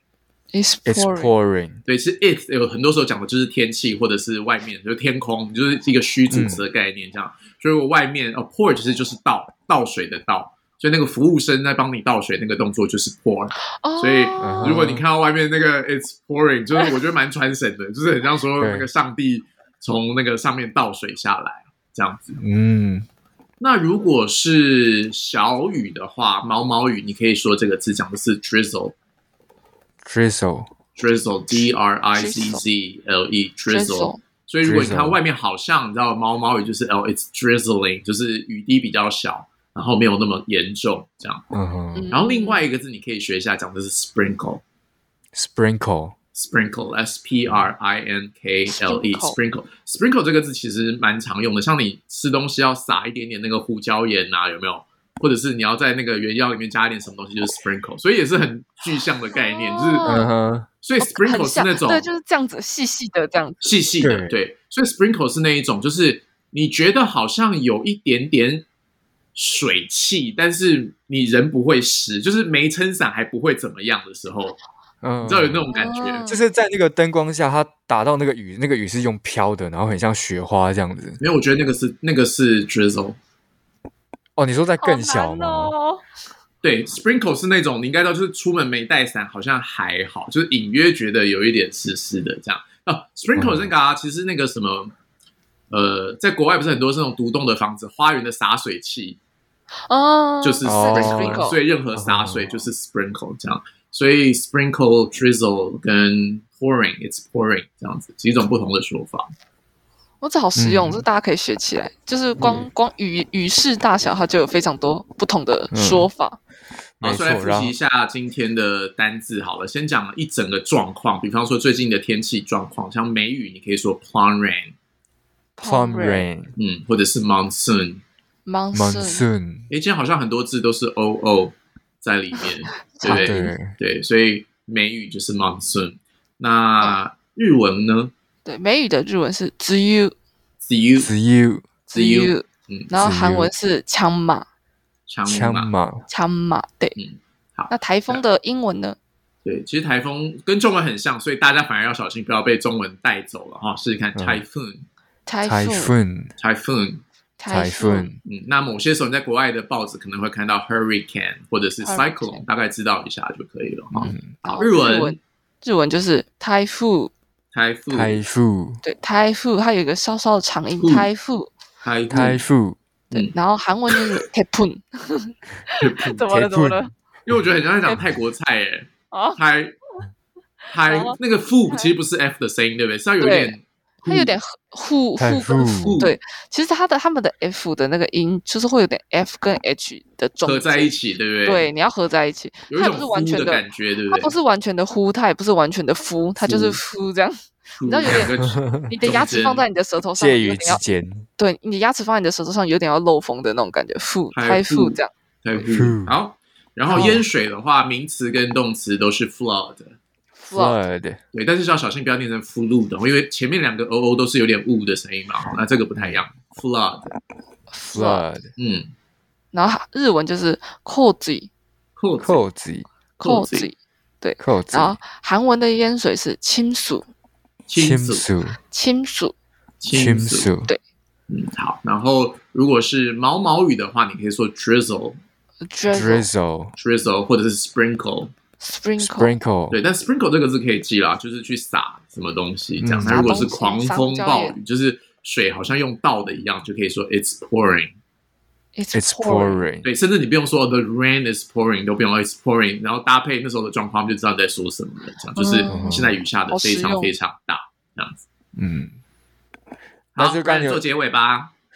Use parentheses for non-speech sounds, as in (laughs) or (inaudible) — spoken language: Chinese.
is It's pouring， pouring，对，是 it 有很多时候讲的就是天气或者是外面，就是天空，就是一个虚主词的概念这样。所以我外面哦，pour 其实就是倒倒水的倒，所以那个服务生在帮你倒水那个动作就是 pour。哦所以嗯如果你看到外面那个 it's pouring，就是我觉得蛮传神 (laughs) 的，就是很像说对那个上帝从那个上面倒水下来这样子。嗯，那如果是小雨的话，毛毛雨，你可以说这个字讲的是 drizzle。 drizzle， drizzle d r i z z l e drizzle Drizzle。所以如果你看 Drizzle 外面好像你知道毛毛雨就是 l it's drizzling，就是雨滴比较小，然后没有那么严重这样。嗯哼嗯然后另外一个字你可以学一下，讲的是 sprinkle，sprinkle ，sprinkle， s p r i n k l e sprinkle Sprinkle sprinkle 这个字其实蛮常用的，像你吃东西要撒一点点那个胡椒盐啊，有没有？或者是你要在那个原料里面加一点什么东西，就是 sprinkle，所以也是很具象的概念，就是哦嗯哼，所以很 sprinkle 是像，那种对，就是这样子细细的这样子，细细的，对对。所以 sprinkle 是那一种，就是你觉得好像有一点点水汽，但是你人不会湿，就是没撑伞还不会怎么样的时候，嗯，你知道有那种感觉。哦就是在那个灯光下，它打到那个雨，那个雨是用飘的，然后很像雪花这样子。没有，我觉得那个是那个是 drizzle。哦，你说在更小好吗？难哦对，sprinkle 是那种你应该知道，就是出门没带伞好像还好，就是隐约觉得有一点湿湿的这样。啊，sprinkle 嗯那个啊，其实那个什么，呃，在国外不是很多这种独栋的房子，花园的洒水器，哦，就是哦 sprinkle，、 sprinkle 所以任何洒水就是 sprinkle 这样，所以 sprinkle drizzle 跟 pouring it's pouring 这样子几种不同的说法。我哦这好实用，嗯这大家可以学起来。就是光光语语势大小，它就有非常多不同的嗯说法。没然后错再来，复然后习一下今天的单字好了，先讲一整个状况，比方说最近的天气状况，像梅雨，你可以说 plum rain， plum rain rain 嗯，或者是 monsoon。 monsoon monsoon，诶，今天好像很多字都是 o o 在里面，对啊不对？对，对，所以梅雨就是 monsoon。那日文呢对美语的日文是 z i u ？z u 只有 z i u 嗯，然后 ziyu 韩文是枪马枪枪嘛，马枪马对嗯好。那台风的英文呢？对，其实台风跟中文很像，所以大家反而要小心，不要被中文带走了哈。试试看嗯 typhoon，typhoon、 typhoon typhoon， typhoon 嗯，那某些时候你在国外的报纸可能会看到 hurricane 或者是 Hurricane cyclone，大概知道一下就可以了哈。嗯好日文文日文就是台风， typhoon， typhoon 对台风，它有一个稍稍的长音嗯台风。 typhoon， (laughs) typhoon 对嗯，然后韩文就是 t e p u n 怎么了？怎么了？因为我觉得很像在哎讲泰国菜耶，啊，泰泰哦那个 f 其实不是 f 的声音，对不对？是要有点，它有点互互太跟复互，对，其实它的他们的 F 的那个音，就是会有点 F 跟 H 的中合在间一，起，对不对，？你要合在一起，有一它也种不是呼完全的感觉，对不它对？不是完全的呼，它也不是完全的呼，它就是呼这样。你知道有点你的牙中齿间放在你的舌头上，介有于点之要 (laughs) 间对，你的牙齿放在你的舌头上，有点要漏风的那种感觉，腹还有胎腹腹这样。 typhoon。 Typhoon 好，然后淹水的话，名词跟动词都是 flood， flood flood 对，但是要小心不要念成 flood，哦因为前面两个 o o 都是有点雾的声音嘛，那这个不太一样。flood， flood 嗯啊然后日文就是扣子，cold，扣子扣扣子子，扣子然后韩文的淹水是清暑清楚，楚清暑，清清楚。楚对嗯，好。然后如果是毛毛雨的话，你可以说 drizzle，drizzle drizzle drizzle 或者是哦 sprinkle， sprinkle sprinkle 对，但 sprinkle 这个字可以记啦，就是去撒什么东西这样。嗯那、如果是撒东西狂撒风椒暴盐雨，就是水好像用倒的一样，就可以说 it's pouring。 it's it's pouring。 pouring 对，甚至你不用说 the rain is pouring，都不用 it's pouring，然后搭配那时候的状况，就知道你在说什么了。这样就是嗯现在雨下的好非实常用非常大，这样子。嗯。那好，就不然刚才做结尾吧。